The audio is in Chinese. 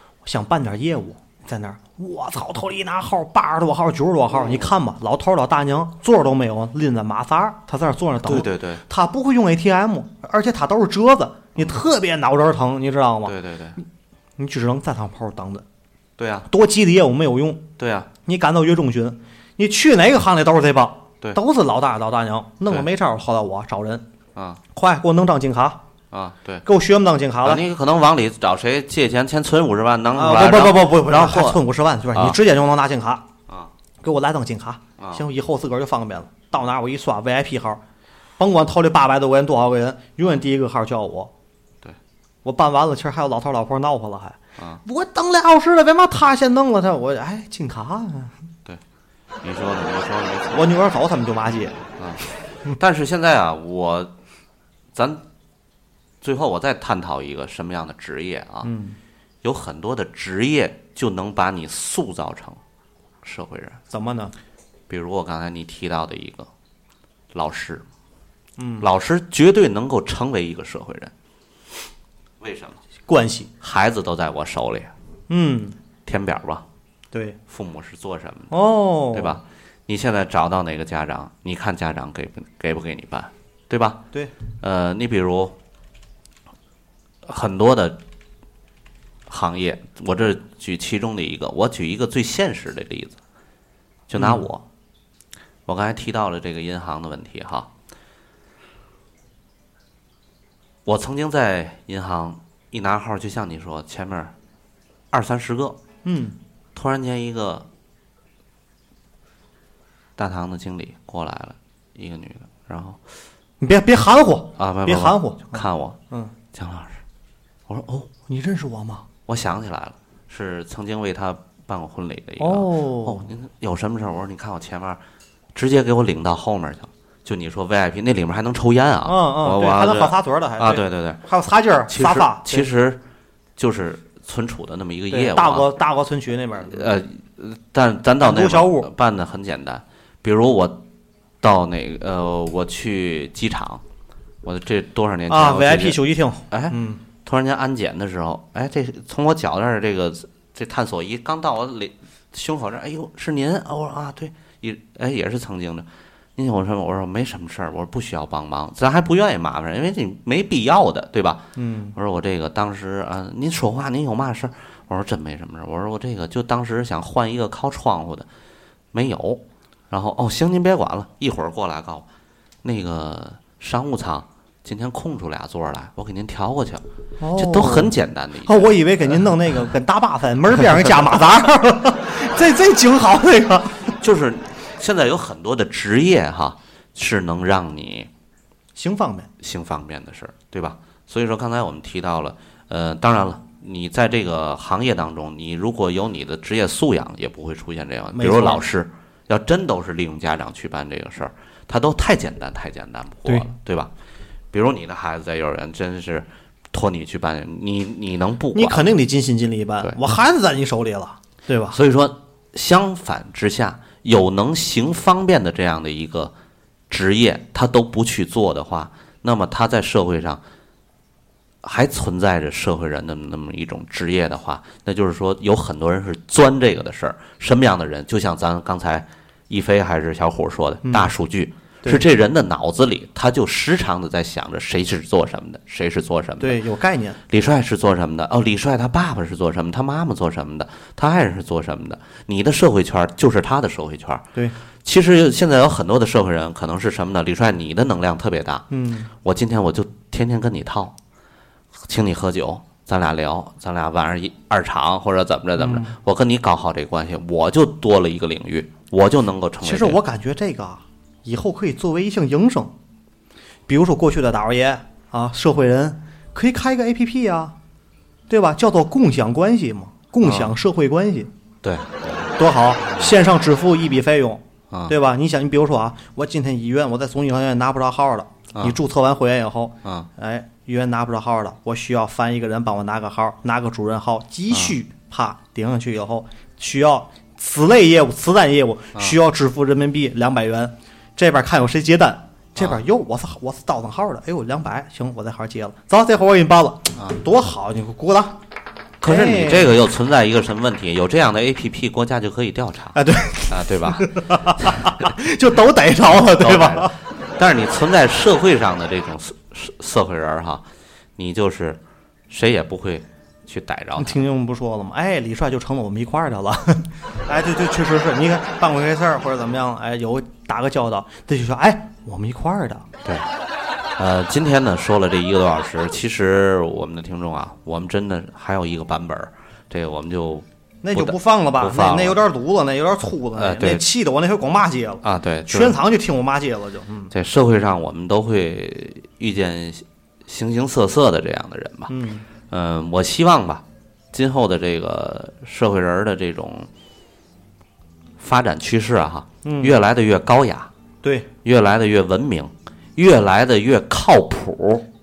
想办点业务，在那儿，我操，头里一拿号，八十多号、九十多嗯号，你看吧，老头儿老大娘座儿都没有，拎着马扎儿，他在那儿坐着等。对对对他不会用 ATM，而且他都是折子，你特别脑仁儿疼，你知道吗？对对对你只能在上坡等着，对啊多激烈我没有用。对啊，你赶到月中旬，你去哪个行里都是这帮，对都是老大老大娘，弄个对没招儿，后来我找人，啊快给我弄张金卡，啊对。给我学么弄金卡啊，来。你可能往里找谁借钱，先存五十万，能啊，不不不不不，然还后存五十万，就是啊你直接就能拿金卡，啊给我来张金卡，啊行，以后自个儿就方便了。到哪儿我一刷 VIP 号，甭管头里八百多个人多少个人，永远第一个号叫我。对，我办完了，其实还有老头老婆闹和了还。啊我等俩小时了，为嘛他先弄了他？我哎，金卡啊，你说的，你说的没错，我女儿走，他们就骂街。啊，但是现在啊，我咱最后我再探讨一个什么样的职业啊？嗯，有很多的职业就能把你塑造成社会人，怎么呢？比如我刚才你提到的一个老师，嗯，老师绝对能够成为一个社会人。为什么？关系，孩子都在我手里，嗯，填表吧。对，父母是做什么的？哦，对？吧？你现在找到哪个家长，你看家长给不给不给你办，对吧？对。呃，你比如很多的行业，我这举其中的一个，我举一个最现实的例子，就拿我，嗯我刚才提到了这个银行的问题哈。我曾经在银行一拿号，就像你说，前面二三十个，嗯，突然间一个大堂的经理过来了，一个女的，然后你别别含糊，啊，不别含糊就看我，嗯，姜老师，我说哦，你认识我吗？我想起来了，是曾经为他办过婚礼的一个，哦哦，，您有什么事儿？我说你看我前面，直接给我领到后面去了。就你说 VIP 那里面还能抽烟啊？嗯嗯，我对，我还能这好擦嘴儿的，还啊，，对对对，还有擦劲儿、其实撒发，其实就是存储的那么一个对业务啊，大国大国村区那边儿，呃，但咱到那单独小边屋儿办的很简单，比如我到哪个呃，我去机场，我这多少年前啊我直接，VIP 休息厅，哎，嗯，突然间安检的时候，哎，这从我脚那儿这个这探索仪刚到我脸胸口这儿，哎呦，是您？哦我说啊，对，也哎也是曾经的。您有什么？我说没什么事儿，我说不需要帮忙，咱还不愿意麻烦人，因为你没必要的，对吧？嗯，我说我这个当时啊，您说话您有嘛事儿？我说真没什么事儿。我说我这个就当时想换一个靠窗户的，没有。然后哦，行，您别管了，一会儿过来告我。那个商务舱今天空出俩座儿来，我给您调过去了。这都很简单的一哦，件。我以为给您弄那个跟大巴分门儿边上加马扎儿，这这景好这个，就是现在有很多的职业哈，是能让你行方便，性方面的事儿，对吧？所以说刚才我们提到了，呃，当然了，你在这个行业当中，你如果有你的职业素养，也不会出现这样。比没错如老师，要真都是利用家长去办这个事儿，他都太简单，太简单不过了，对对吧？比如你的孩子在幼儿园，真是托你去办，你你能不管？你肯定得尽心尽力办对，我孩子在你手里了，对吧？所以说，相反之下，有能行方便的这样的一个职业，他都不去做的话，那么他在社会上还存在着社会人的那么一种职业的话，那就是说，有很多人是钻这个的事儿。什么样的人？就像咱刚才一飞还是小虎说的，大数据。嗯对是这人的脑子里，他就时常的在想着谁是做什么的，谁是做什么的。对，有概念，李帅是做什么的？哦，李帅他爸爸是做什么？他妈妈做什么的？他爱人是做什么的？你的社会圈就是他的社会圈。对，其实现在有很多的社会人可能是什么呢？李帅，你的能量特别大，嗯，我今天我就天天跟你套，请你喝酒，咱俩聊，咱俩晚上一二场或者怎么着怎么嗯着，我跟你搞好这关系，我就多了一个领域，我就能够成为其这个、实我感觉这个啊，以后可以作为一项营生，比如说过去的大老爷啊，社会人可以开一个 APP 啊，对吧？叫做共享关系嘛，共啊享社会关系，对，多好！线上支付一笔费用，啊、对吧？你想，你比如说啊，我今天医院我在总医院拿不着号了，啊你注册完会员以后，啊，哎，医院拿不着号了，我需要翻一个人帮我拿个号，拿个主任号，急需啊啪顶上去以后，需要此类业务、此单业务啊需要支付人民币两百元，这边看有谁接啊单。这边哟，我是我是到上号了，哎呦，两百，行，我在号接了，走，这活我给你办了，多好，你给我鼓掌，啊可是你哎这个又存在一个什么问题？有这样的 A P P，国家就可以调查哎，对，啊，对吧？就都逮着了， 对都来吧了？但是你存在社会上的这种社社社会人儿哈，你就是谁也不会去逮着你 他。听你们不说了吗？哎，李帅就成了我们一块儿的了。 哎，对对，确实是。你看办过这事儿或者怎么样，哎，有打个交道，他就说，哎，我们一块儿的。对，呃，今天呢说了这一个多小时，其实我们的听众啊，我们真的还有一个版本儿，这个我们就那就不放了吧，不放了那那有点堵了，那有点粗了，那、呃对那气得我那回光骂街了，啊，对，就是全场就听我骂街了就，嗯在社会上我们都会遇见形形色色的这样的人吧。嗯，嗯，我希望吧，今后的这个社会人嗯儿的这种发展趋势啊，哈，越来的越高雅，对，越来的越文明，越来的越靠谱。